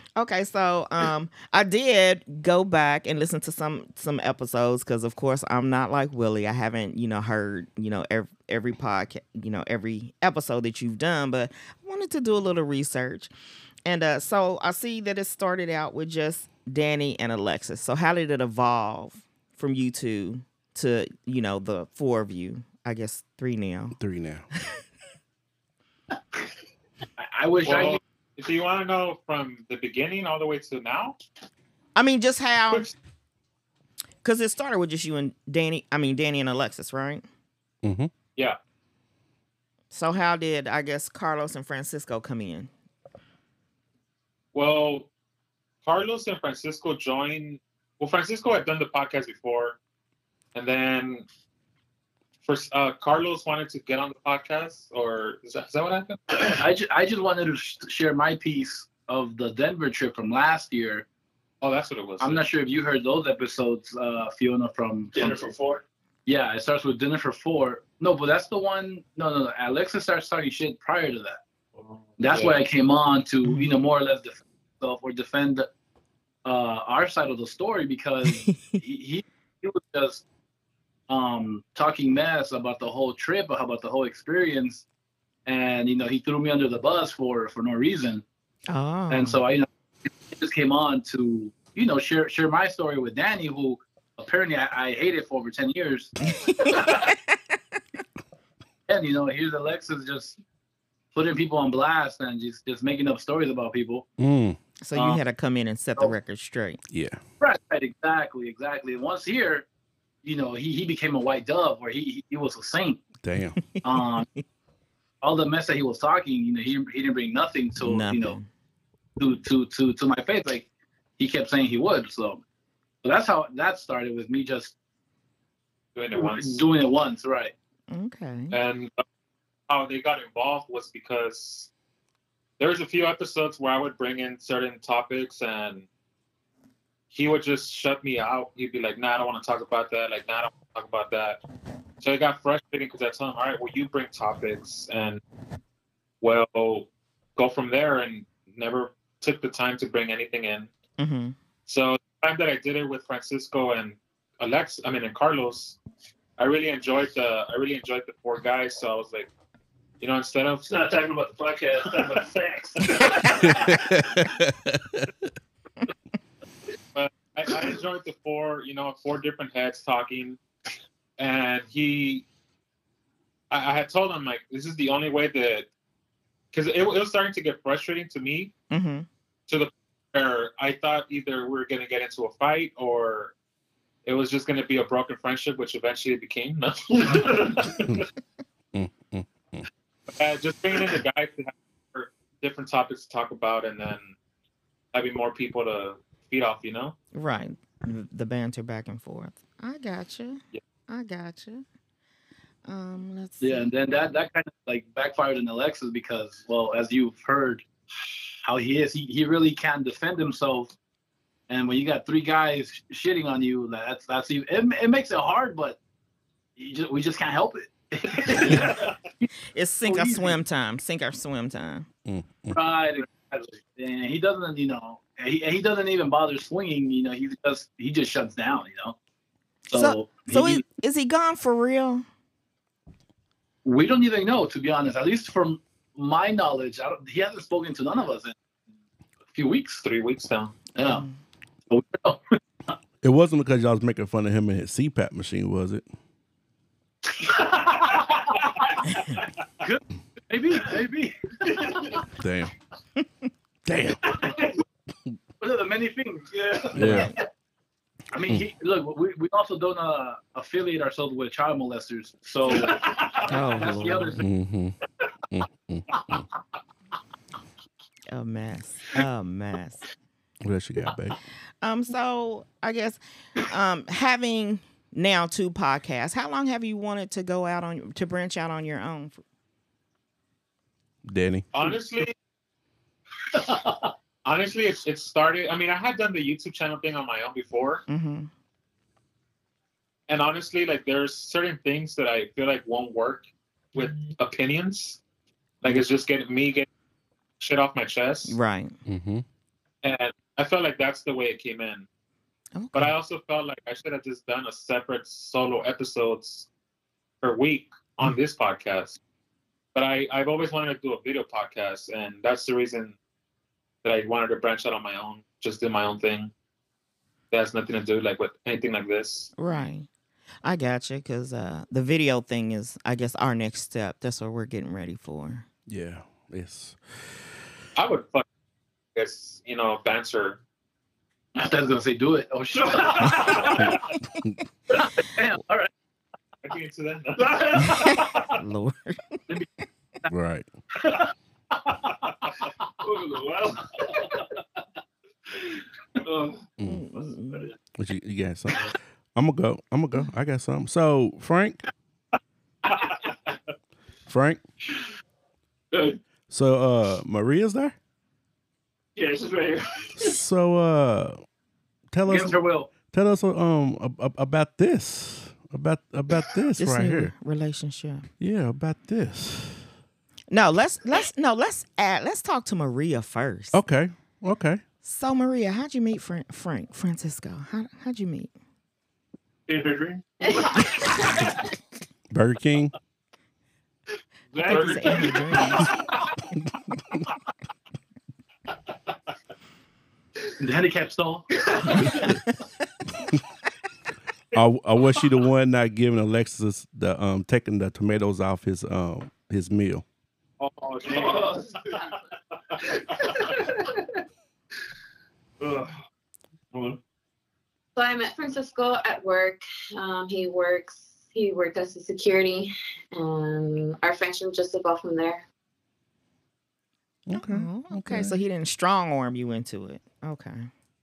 Okay, so um, I did go back and listen to some some episodes because, of course, I'm not like Willie. I haven't, you know, heard you know every every podcast, you know, every episode that you've done, but I wanted to do a little research, and uh, so I see that it started out with just Danny and Alexis. So how did it evolve from you two to you know the four of you? I guess three now. Three now. I, I wish I Well, knew. Do you want to know from the beginning all the way to now? I mean, just how because it started with just you and Danny. I mean, Danny and Alexis, right? Mm-hmm. Yeah. So how did I guess Carlos and Francisco come in? Well, Carlos and Francisco joined. Well, Francisco had done the podcast before, and then first uh, Carlos wanted to get on the podcast, or is that, is that what happened? I just, I just wanted to sh- share my piece of the Denver trip from last year. Oh, that's what it was. I'm not sure if you heard those episodes, uh, Fiona, from Dinner for four. Yeah, it starts with dinner for four. No, but that's the one. No, no, no. Alexa starts talking shit prior to that. That's Yeah. why I came on to, you know, more or less defend myself or defend uh, our side of the story because he, he he was just um talking mess about the whole trip, about the whole experience, and you know he threw me under the bus for for no reason. oh, And so I you know, just came on to you know share share my story with Danny, who apparently I, I hate it for over ten years. and you know, here's Alexis just putting people on blast and just just making up stories about people. Mm, So you Uh, had to come in and set the oh. record straight. yeah. Right, right, exactly, exactly. Once here, you know, he, he became a white dove where he he, he was a saint. Damn. Um, all the mess that he was talking, you know, he he didn't bring nothing to Nothing. you know to to to to my face like he kept saying he would. So, so that's how that started with me just Doing it once. doing it once, right? Okay. And how they got involved was because there was a few episodes where I would bring in certain topics and he would just shut me out. He'd be like, "Nah, I don't want to talk about that." Like, "Nah, I don't want to talk about that." So it got frustrating because I told him, "All right, well, you bring topics and well, go from there." And never took the time to bring anything in. Mm-hmm. So the time that I did it with Francisco and Alex, I mean, and Carlos, I really enjoyed the I really enjoyed the four guys. So I was like, you know, instead of It's not talking about the podcast, talking about sex. I, I enjoyed the four, you know, four different heads talking, and he, I, I had told him like, this is the only way that, because it, it was starting to get frustrating to me Mm-hmm. to the where I thought either we were going to get into a fight or it was just going to be a broken friendship, which eventually it became. No. Uh, just bringing in the guys to have different topics to talk about, and then having more people to feed off. You know. Right. The the banter back and forth. I gotcha. Yeah. I gotcha. Um, let's see. Yeah, and then that that kind of like backfired in Alexis because, well, as you've heard, how he is, he, he really can't defend himself. And when you got three guys shitting on you, that's that's even, it, it makes it hard, but you just, we just can't help it. It's sink so or swim time. Sink or swim time. Mm, mm. right, exactly. And he doesn't, you know, he, he doesn't even bother swinging. You know, he just he just shuts down. You know. So, So he- is, is he gone for real? we don't even know, to be honest. At least from my knowledge, I don't, he hasn't spoken to none of us in a few weeks. Three weeks now. Yeah. Mm. So we don't know. It wasn't because y'all was making fun of him and his CPAP machine, was it? Good. maybe, maybe. Damn. Damn. One of the many things. Yeah. Yeah. I mean, he, look, we, we also don't uh, affiliate ourselves with child molesters. So Oh, that's the other thing. Mm-hmm. Mm, mm, mm. A mess. A mess. What else you got, babe? Um, so I guess um having now two podcasts, how long have you wanted to go out on to branch out on your own? Danny. Honestly, honestly, it's it started. I mean, I had done the YouTube channel thing on my own before, Mm-hmm. and honestly, like there's certain things that I feel like won't work with opinions. Like it's just getting me getting shit off my chest, Right. Mm-hmm. and I felt like that's the way it came in. Okay. But I also felt like I should have just done a separate solo episodes per week on this podcast. But I, I've always wanted to do a video podcast, and that's the reason that I wanted to branch out on my own, just do my own thing. That has nothing to do like with anything like this. Right. I got you because uh, the video thing is, I guess, our next step. That's what we're getting ready for. Yeah. Yes. I would fuck guess, you know, banter. I thought I was gonna say do it. Oh shit. Damn, all right. I can get into that. Lord. Right. Oh, Mm. What you, you got something? I'm gonna go. I'm gonna go. I got something. So Frank, Frank. So uh, Maria's there. yeah, she's right here. So uh, tell us, her will. tell us um ab- ab- about this, about about this, This right new here. relationship. Yeah, about this. No, let's let's no let's add let's talk to Maria first. Okay. Okay. So Maria, how'd you meet Frank, Frank Francisco? How how'd you meet? In her dream. Burger King. I think it's in your dreams. The handicap stall. or, or was she the one not giving Alexis the um taking the tomatoes off his um his meal? Oh, damn. Ugh. Hold on. So I met Francisco at work. Um, he works. He worked as a security, and our friendship just evolved from there. Okay. Oh, okay. So he didn't strong arm you into it. Okay.